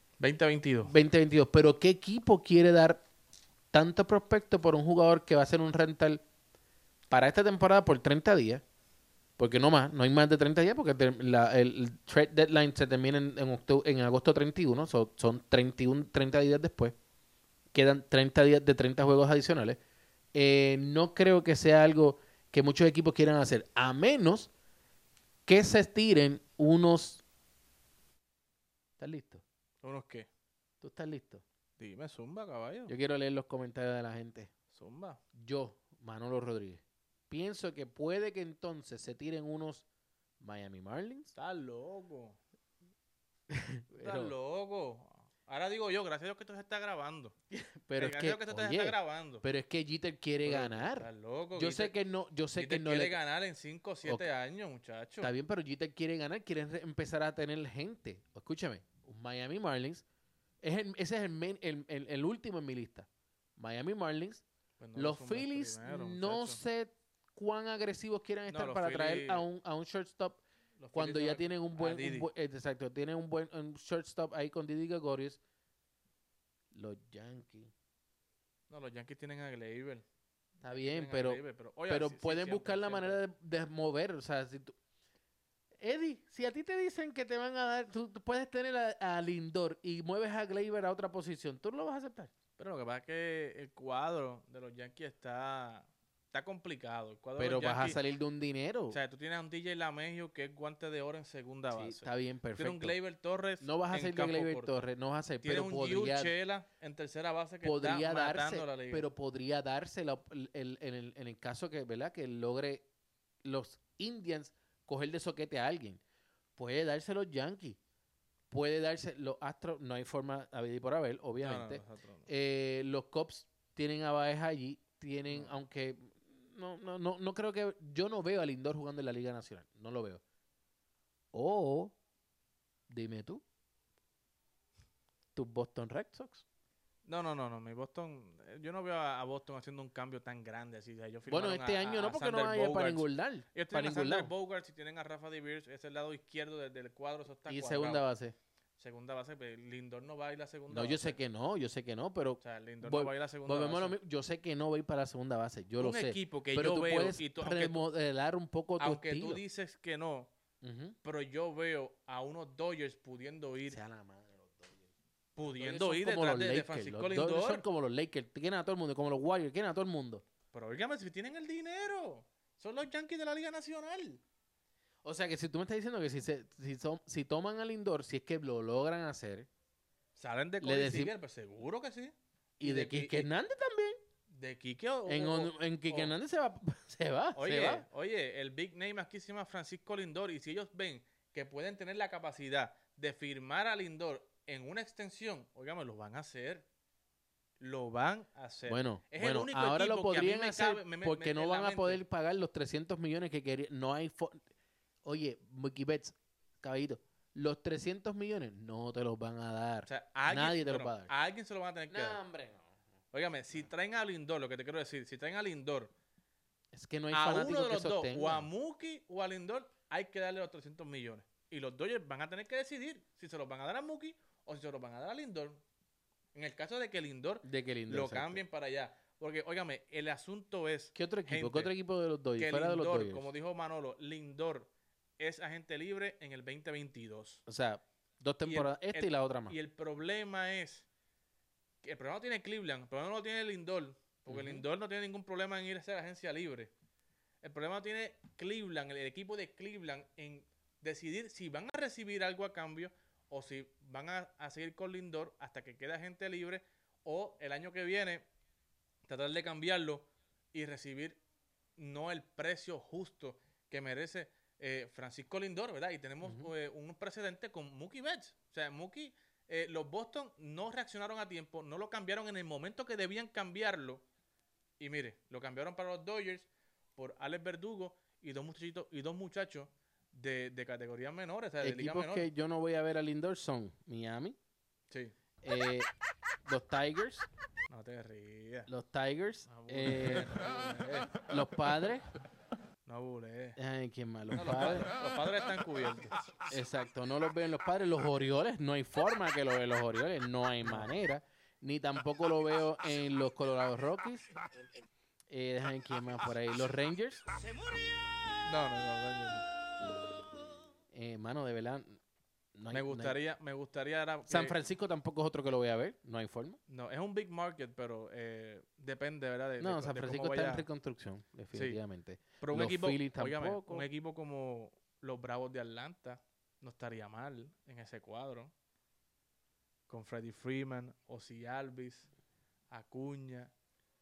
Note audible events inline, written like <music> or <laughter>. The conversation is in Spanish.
2022. 2022. Pero ¿qué equipo quiere dar tanto prospecto por un jugador que va a ser un rental para esta temporada por 30 días? Porque no más, no hay más de 30 días porque ter- la- el trade deadline se termina en, en octu- en agosto 31, so- son 31, 30 días después. Quedan 30 días de 30 juegos adicionales. Eh, no creo que sea algo que muchos equipos quieran hacer, a menos que se estiren unos... ¿Estás listo? ¿Unos qué? ¿Tú estás listo? Dime, Zumba, caballo. Yo quiero leer los comentarios de la gente. Zumba. Yo, Manolo Rodríguez, pienso que puede que entonces se tiren unos Miami Marlins. Estás loco. Estás Pero, loco. Ahora digo yo, gracias a Dios que esto se está grabando. pero es gracias que, a Dios que esto se oye, está grabando. pero es que Jeter quiere Pero, ganar. Estás loco. Yo Guite- sé que no, yo sé Guite que no quiere le ganar en 5 o 7 Ok. años, muchacho. Está bien, pero Jeter quiere ganar, quiere re- empezar a tener gente. Escúchame, un Miami Marlins, es el- ese es el, men- el- el- el último en mi lista. Miami Marlins, Pues no lo los zumbes Phillies, primero, no muchacho. sé cuán agresivos quieran No, estar los para traer a Phillies- un, a un shortstop Los cuando Phillies ya no- tienen un a buen, un Didi. buen- eh, exacto, tienen un buen un shortstop ahí con Didi Gregorius. Los Yankees. No, los Yankees tienen a Gleyber. Está bien, tienen a pero, Gleyber, pero, oye, pero sí, sí, pueden siempre, buscar la siempre. manera de, de mover. O sea, si tú... Eddie, si a ti te dicen que te van a dar, tú, tú puedes tener a, a Lindor y mueves a Gleyber a otra posición, ¿tú no lo vas a aceptar? Pero lo que pasa es que el cuadro de los Yankees está, está complicado. El cuadro de Pero los vas a Yankees- salir de un dinero. O sea, tú tienes a un DJ Lamegio que es guante de oro en segunda Sí, base. está bien, Tienes un perfecto. Gleyber Torres. No vas a en ser de campo Gleyber corto. Torres, no vas a ser, Tienes pero un podría, Yu Chela en tercera base que podría está darse, matando la liga. pero podría darse la op- el- el- en, el, en el caso que, ¿verdad? Que logre los Indians coger de soquete a alguien. Puede darse los Yankees. Puede darse los Astros. No hay forma a y por haber, No, no, no, obviamente. nosotros no. Eh, los Cops tienen a Baez allí. Tienen, No. aunque no, no, no, no creo que. Yo no veo a Lindor jugando en la Liga Nacional. No lo veo. O, dime tú, tus Boston Red Sox. No, no, no, no, mi Boston, eh, yo no veo a a Boston haciendo un cambio tan grande así. o sea, ellos Bueno, firmaron este a- año a no, porque no Xander vaya para Bogaerts. ningún lado. Ellos Para tienen a ningún Sander lado. Bogarts y tienen a Rafa de Beers, es el lado izquierdo del, del cuadro, eso está Y cuadrado. segunda base. Segunda base, pues, Lindor no va a ir la segunda No, yo sé base. que no, yo sé que no, pero O sea, Lindor Vol- no va a ir la segunda volvemos a lo base. mismo. Yo sé que no voy para la segunda base, yo lo un sé. equipo que Pero yo tú veo, puedes y tú- aunque, tú, remodelar un poco tu aunque tú estilo. dices que no, Ujú. pero yo veo a unos Dodgers pudiendo ir Sea la madre los Dodgers. pudiendo Ellos ir son como detrás los de, de Lakers. Francisco los Dodgers Lindor. son como los Lakers. Tienen a todo el mundo. Como los Warriors. Tienen a todo el mundo. Pero óigame, si tienen el dinero. Son los Yankees de la Liga Nacional. O sea que si tú me estás diciendo que si, se- si, son- si toman al Lindor, si es que lo logran hacer. Salen de Le Cody decim- Seager, pues seguro que sí. Y, de, Qui- Quique Hernández también. De Quique o- en, o- on- en Quique o- Hernández se va. <laughs> Se va. se Oye, va. oye, el big name aquí se llama Francisco Lindor y si ellos ven que pueden tener la capacidad de firmar a Lindor en una extensión, oígame, lo van a hacer. Lo van a hacer. Bueno, Es el bueno único ahora equipo lo que a mí podrían me hacer cabe- me- me- porque me- no en la van a mente. poder pagar los 300 millones que querían. No hay. fo- Oye, Mookie Betts, caballito, los 300 millones no te los van a dar. O sea, a alguien- Nadie te los bueno, va a dar. A alguien se lo van a tener que No, dar. hombre, no. Óigame, si traen a Lindor, lo que te quiero decir, si traen a Lindor, Es que no hay a fanático uno de que los dos, sostenga. o a Muki o a Lindor, hay que darle los 300 millones. Y los Dodgers van a tener que decidir si se los van a dar a Muki o si se los van a dar a Lindor. En el caso de que Lindor, De que Lindor, lo exacto. cambien para allá. Porque, óigame, el asunto es... ¿Qué otro equipo? gente, ¿Qué otro equipo de los Dodgers? que Fuera de los Lindor, Dodgers. como dijo Manolo, Lindor es agente libre en el 2022. O sea, dos Y el- temporadas, esta el- y la otra más. Y el problema es que el problema no tiene Cleveland, el problema no lo tiene Lindor, porque Lindor no tiene ningún problema en ir a ser agencia libre. El problema lo tiene Cleveland, el, el equipo de Cleveland, en decidir si van a recibir algo a cambio o si van a, a seguir con Lindor hasta que quede agente libre o el año que viene tratar de cambiarlo y recibir no el precio justo que merece eh, Francisco Lindor, ¿verdad? Y tenemos eh, un precedente con Mookie Betts. O sea, Mookie, eh, los Boston no reaccionaron a tiempo, no lo cambiaron en el momento que debían cambiarlo. Y mire, lo cambiaron para los Dodgers por Alex Verdugo y dos muchachitos y dos muchachos de, de categorías menores, o sea, de liga Equipos menor. que yo no voy a ver a Lindor son Miami, Sí, <laughs> eh, los Tigers, no te rías. los Tigers, No eh, bulees, no bulees, los padres. no bulees. Ay, ¿quién más? Los No, los, padres, padres. los padres están <laughs> cubiertos. Exacto, no los veo en los padres. Los Orioles, no hay forma que lo vean los Orioles, no hay manera. Ni tampoco lo veo en los Colorado Rockies. Eh, déjame quién más por ahí. Los Rangers. No, no, no, no, no. Eh, mano, de verdad. no hay- no me hay- gustaría, me gustaría ahora que- San Francisco tampoco es otro que lo voy a ver, no hay forma. No, es un big market, pero eh, depende, ¿verdad? De, de No, co- San de cómo Francisco está vaya. en reconstrucción, definitivamente. Pero un Los equipo, Phillies óigame, tampoco. un equipo como los Bravos de Atlanta no estaría mal en ese cuadro. Con Freddie Freeman, Ozzy Alvis, Acuña